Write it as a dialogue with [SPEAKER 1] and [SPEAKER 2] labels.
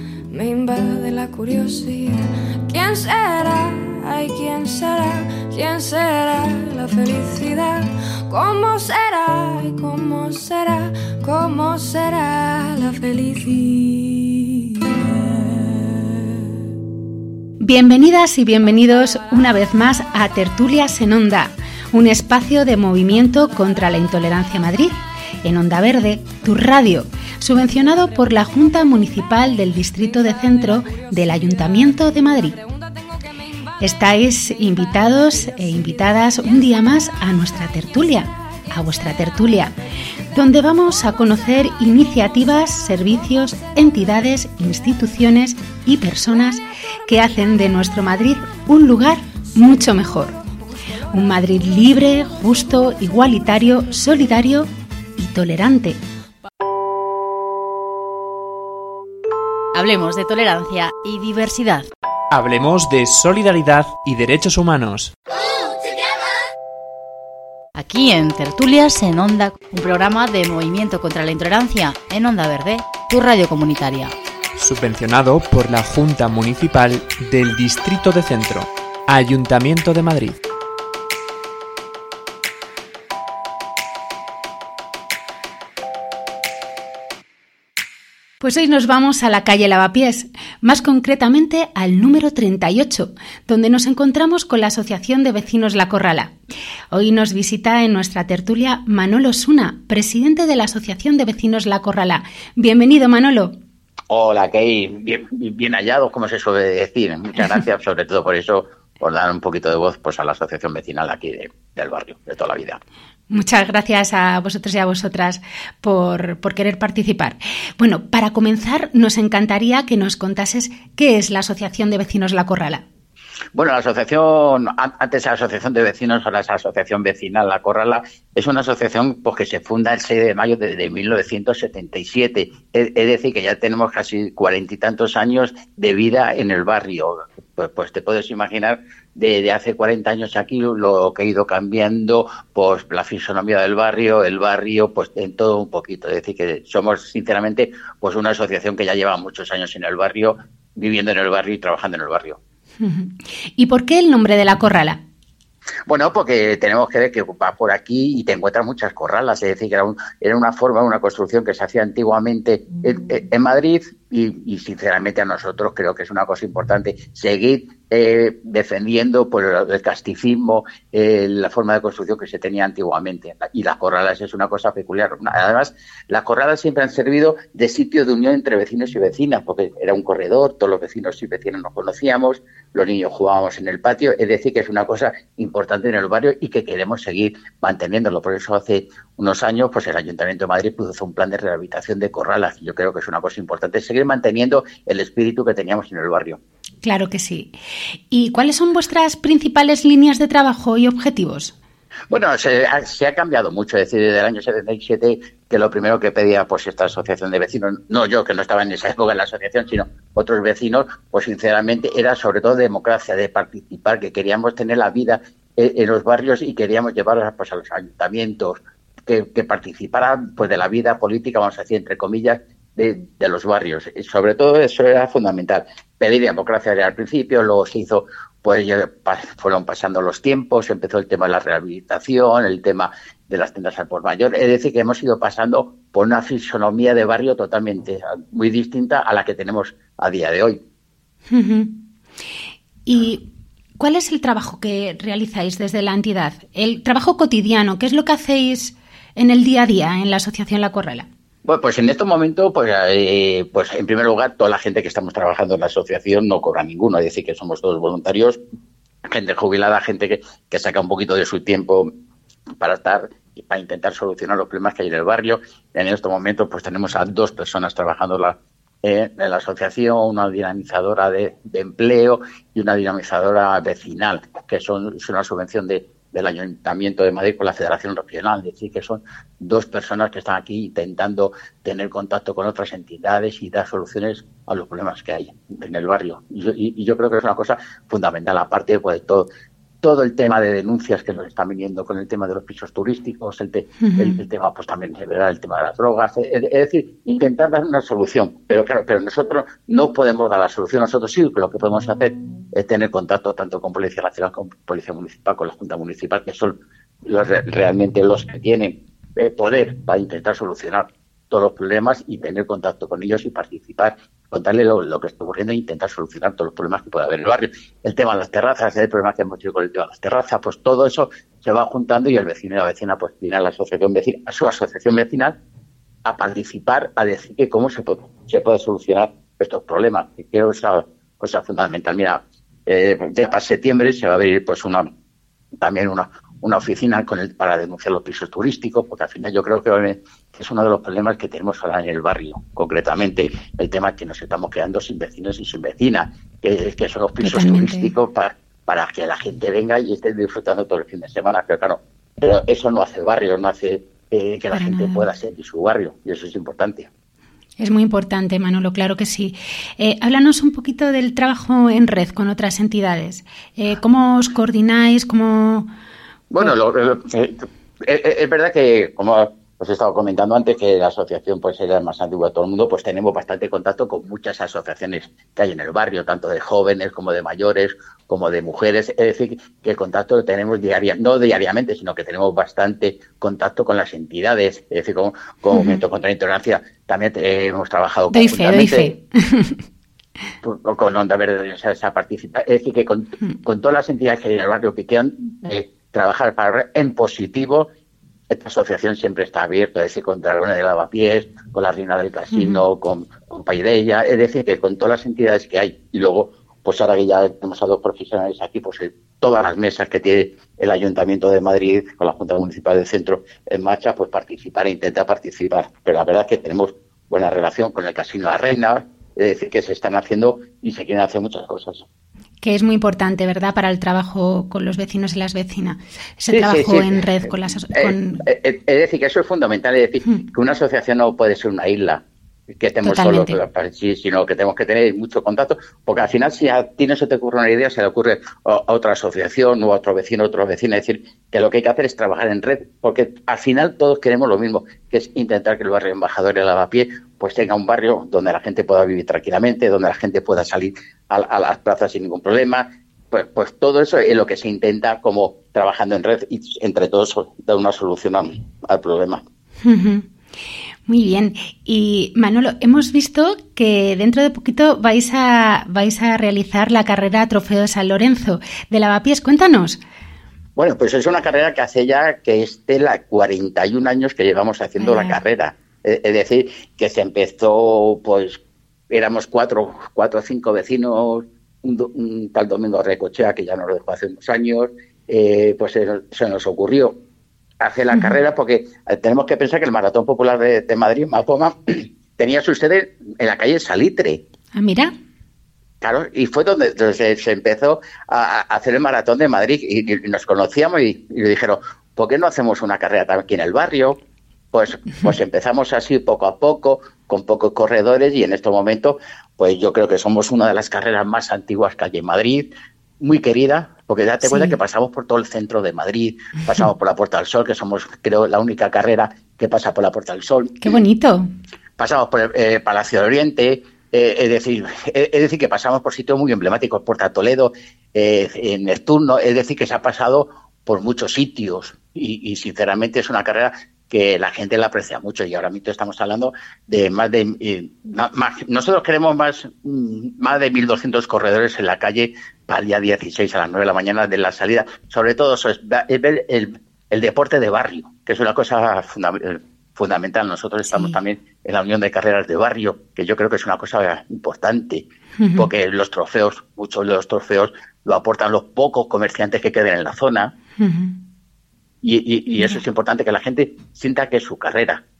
[SPEAKER 1] me invade la curiosidad. ¿Quién será? Ay, ¿quién será? ¿Quién será la felicidad? ¿Cómo será? ¿Y cómo será? ¿Cómo será la felicidad?
[SPEAKER 2] Bienvenidas y bienvenidos una vez más a Tertulias en Onda, un espacio de movimiento contra la intolerancia Madrid, en Onda Verde, tu radio, subvencionado por la Junta Municipal del Distrito de Centro del Ayuntamiento de Madrid. Estáis invitados e invitadas un día más a nuestra tertulia, a vuestra tertulia, donde vamos a conocer iniciativas, servicios, entidades, instituciones y personas que hacen de nuestro Madrid un lugar mucho mejor. Un Madrid libre, justo, igualitario, solidario y tolerante.
[SPEAKER 3] Hablemos de tolerancia y diversidad.
[SPEAKER 4] Hablemos de solidaridad y derechos humanos.
[SPEAKER 3] Aquí en Tertulias en Onda, un programa de movimiento contra la intolerancia en Onda Verde, tu radio comunitaria.
[SPEAKER 4] Subvencionado por la Junta Municipal del Distrito de Centro, Ayuntamiento de Madrid.
[SPEAKER 2] Pues hoy nos vamos a la calle Lavapiés, más concretamente al número 38, donde nos encontramos con la Asociación de Vecinos La Corrala. Hoy nos visita en nuestra tertulia Manolo Suna, presidente de la Asociación de Vecinos La Corrala. Bienvenido, Manolo.
[SPEAKER 5] Hola, Key. Bien, bien hallados, como se suele decir. Muchas gracias, sobre todo por eso, por dar un poquito de voz pues, a la asociación vecinal aquí del barrio, de toda la vida.
[SPEAKER 2] Muchas gracias a vosotros y a vosotras por, por, querer participar. Bueno, para comenzar, nos encantaría que nos contases qué es la Asociación de Vecinos La Corrala.
[SPEAKER 5] Bueno, la asociación, antes la Asociación de Vecinos, ahora es la Asociación Vecinal La Corrala, es una asociación pues, que se funda el 6 de mayo de, de 1977. Es, decir, que ya tenemos casi cuarenta y tantos años de vida en el barrio. Pues, pues te puedes imaginar de, de, hace 40 años aquí lo que ha ido cambiando, pues la fisonomía del barrio, el barrio, pues en todo un poquito. Es decir, que somos sinceramente pues una asociación que ya lleva muchos años en el barrio, viviendo en el barrio y trabajando en el barrio.
[SPEAKER 2] ¿Y por qué el nombre de la corrala?
[SPEAKER 5] Bueno, porque tenemos que ver que va por aquí y te encuentras muchas corralas, es decir, que era, un, era una forma, una construcción que se hacía antiguamente en, en Madrid y, y, sinceramente a nosotros creo que es una cosa importante seguir eh, defendiendo pues, el casticismo, eh, la forma de construcción que se tenía antiguamente. Y las corralas es una cosa peculiar. Además, las corralas siempre han servido de sitio de unión entre vecinos y vecinas, porque era un corredor, todos los vecinos y vecinas nos conocíamos, los niños jugábamos en el patio, es decir, que es una cosa importante en el barrio y que queremos seguir manteniéndolo. Por eso hace unos años pues el Ayuntamiento de Madrid puso un plan de rehabilitación de corralas. Yo creo que es una cosa importante, seguir manteniendo el espíritu que teníamos en el barrio.
[SPEAKER 2] Claro que sí. ¿Y cuáles son vuestras principales líneas de trabajo y objetivos?
[SPEAKER 5] Bueno, se ha, se ha, cambiado mucho. Es decir, desde el año 77, que lo primero que pedía pues esta asociación de vecinos, no yo que no estaba en esa época en la asociación, sino otros vecinos, pues sinceramente era sobre todo democracia, de participar, que queríamos tener la vida en, los barrios y queríamos llevarlos pues, a los ayuntamientos, que, participaran pues, de la vida política, vamos a decir, entre comillas, de, de, los barrios. Sobre todo eso era fundamental. Pedir democracia al principio, luego se hizo, pues fueron pasando los tiempos, empezó el tema de la rehabilitación, el tema de las tiendas al por mayor. Es decir, que hemos ido pasando por una fisonomía de barrio totalmente muy distinta a la que tenemos a día de hoy.
[SPEAKER 2] ¿Y cuál es el trabajo que realizáis desde la entidad? El trabajo cotidiano, ¿qué es lo que hacéis en el día a día en la Asociación La Corrala?
[SPEAKER 5] Bueno, pues en este momento, pues, eh, pues en primer lugar, toda la gente que estamos trabajando en la asociación no cobra ninguno, es decir, que somos todos voluntarios, gente jubilada, gente que, saca un poquito de su tiempo para estar para intentar solucionar los problemas que hay en el barrio. En este momento, pues tenemos a dos personas trabajando eh, en la asociación, una dinamizadora de, empleo y una dinamizadora vecinal, que son una subvención de del Ayuntamiento de Madrid con la Federación Regional, es decir, que son dos personas que están aquí intentando tener contacto con otras entidades y dar soluciones a los problemas que hay en el barrio. Y yo, y yo creo que es una cosa fundamental, aparte pues, de todo todo el tema de denuncias que nos están viniendo con el tema de los pisos turísticos, el, el, tema pues también el tema de las drogas, es, decir, intentar dar una solución. Pero claro, pero nosotros no podemos dar la solución, nosotros sí lo que podemos hacer es tener contacto tanto con Policía Nacional con Policía Municipal, con la Junta Municipal, que son los, realmente los que tienen eh, poder para intentar solucionar todos los problemas y tener contacto con ellos y participar, contarle lo, que está ocurriendo e intentar solucionar todos los problemas que pueda haber en el barrio. El tema de las terrazas, el problema que hemos tenido con el tema de las terrazas, pues todo eso se va juntando y el vecino y la vecina pues viene a la asociación vecina, a su asociación vecinal a participar, a decir que cómo se puede, solucionar estos problemas. Y creo que es una cosa fundamental. Mira, eh, para septiembre se va a abrir pues una también una, una oficina con el, para denunciar los pisos turísticos, porque al final yo creo que es uno de los problemas que tenemos ahora en el barrio, concretamente el tema que nos estamos quedando sin vecinos y sin vecinas, que, que son los pisos turísticos para, para que la gente venga y esté disfrutando todo el fin de semana, pero claro, pero eso no hace barrio, no hace eh, que la gente pueda sentir su barrio, y eso es importante.
[SPEAKER 2] Es muy importante, Manolo, claro que sí. Eh, háblanos un poquito del trabajo en red con otras entidades. Eh, ¿Cómo os coordináis? ¿Cómo,
[SPEAKER 5] bueno, lo, eh, eh, es verdad que, como os he estado comentando antes, que la asociación pues es la más antigua de todo el mundo, pues tenemos bastante contacto con muchas asociaciones que hay en el barrio, tanto de jóvenes como de mayores, como de mujeres. Es decir, que el contacto lo tenemos diariamente, no diariamente, sino que tenemos bastante contacto con las entidades. Es decir, con, con contra la Intolerancia también hemos trabajado
[SPEAKER 2] con fe,
[SPEAKER 5] con Onda Verde, o sea, participa. Es decir, que con, todas las entidades que hay en el barrio que quedan, eh, trabajar para en positivo. Esta asociación siempre está abierta, es decir, con Dragones de Lavapiés, con la Reina del Casino, con, con Paideia, es decir, que con todas las entidades que hay. Y luego, pues ahora que ya tenemos a dos profesionales aquí, pues eh, todas las mesas que tiene el Ayuntamiento de Madrid con la Junta Municipal del Centro en marcha, pues participar e intentar participar. Pero la verdad es que tenemos buena relación con el Casino de la Reina, es decir, que se están haciendo y se quieren hacer muchas cosas
[SPEAKER 2] que es muy importante, ¿verdad?, para el trabajo con los vecinos y las vecinas. Ese trabajo en red con las...
[SPEAKER 5] Eh, eh, es decir, que eso es fundamental, es decir, mm. que una asociación no puede ser una isla que estemos solos, sí, sino que tenemos que tener mucho contacto, porque al final si a ti no se te ocurre una idea, se le ocurre a, otra asociación o a otro vecino, a otro vecino, es decir, que lo que hay que hacer es trabajar en red, porque al final todos queremos lo mismo, que es intentar que el barrio Embajador y Lavapié pues tenga un barrio donde la gente pueda vivir tranquilamente, donde la gente pueda salir a, las plazas sin ningún problema, pues, pues, todo eso es lo que se intenta como trabajando en red y entre todos dar una solución al, problema.
[SPEAKER 2] Muy bien. Y Manolo, hemos visto que dentro de poquito vais a, vais a realizar la carrera Trofeo de San Lorenzo de Lavapiés. Cuéntanos.
[SPEAKER 5] Bueno, pues es una carrera que hace ya que esté la 41 años que llevamos haciendo la carrera. Es decir, que se empezó, pues éramos cuatro, cuatro o cinco vecinos, un, tal Domingo Recochea, que ya nos lo dejó hace unos años, eh, pues se, nos ocurrió hacer la carrera porque eh, tenemos que pensar que el Maratón Popular de, Madrid, Mapoma, tenía su sede en la calle Salitre.
[SPEAKER 2] Ah, mira.
[SPEAKER 5] Claro, y fue donde, se, empezó a, hacer el Maratón de Madrid y, nos conocíamos y, y, le dijeron, ¿por qué no hacemos una carrera aquí en el barrio? Pues, pues empezamos así poco a poco, con pocos corredores y en este momento, pues yo creo que somos una de las carreras más antiguas que hay en Madrid, muy querida, porque date cuenta que pasamos por todo el centro de Madrid, pasamos por la Puerta del Sol, que somos, creo, la única carrera que pasa por la Puerta del Sol.
[SPEAKER 2] ¡Qué bonito!
[SPEAKER 5] Pasamos por el eh, Palacio de Oriente, eh, es, decir, es decir, que pasamos por sitios muy emblemáticos, Puerta Toledo, eh, en Neptuno, es decir, que se ha pasado por muchos sitios y, y, sinceramente es una carrera que la gente la aprecia mucho y ahora mismo estamos hablando de más de nosotros queremos más mm, más de 1200 corredores en la calle para el día 16 a las 9 de la mañana de la salida. Sobre todo eso es, ver el, deporte de barrio que es una cosa fundamental. Nosotros estamos también en la unión de carreras de barrio que yo creo que es una cosa importante porque los trofeos muchos de los trofeos lo aportan los pocos comerciantes que queden en la zona y, eso es importante, que la gente sienta que es su carrera.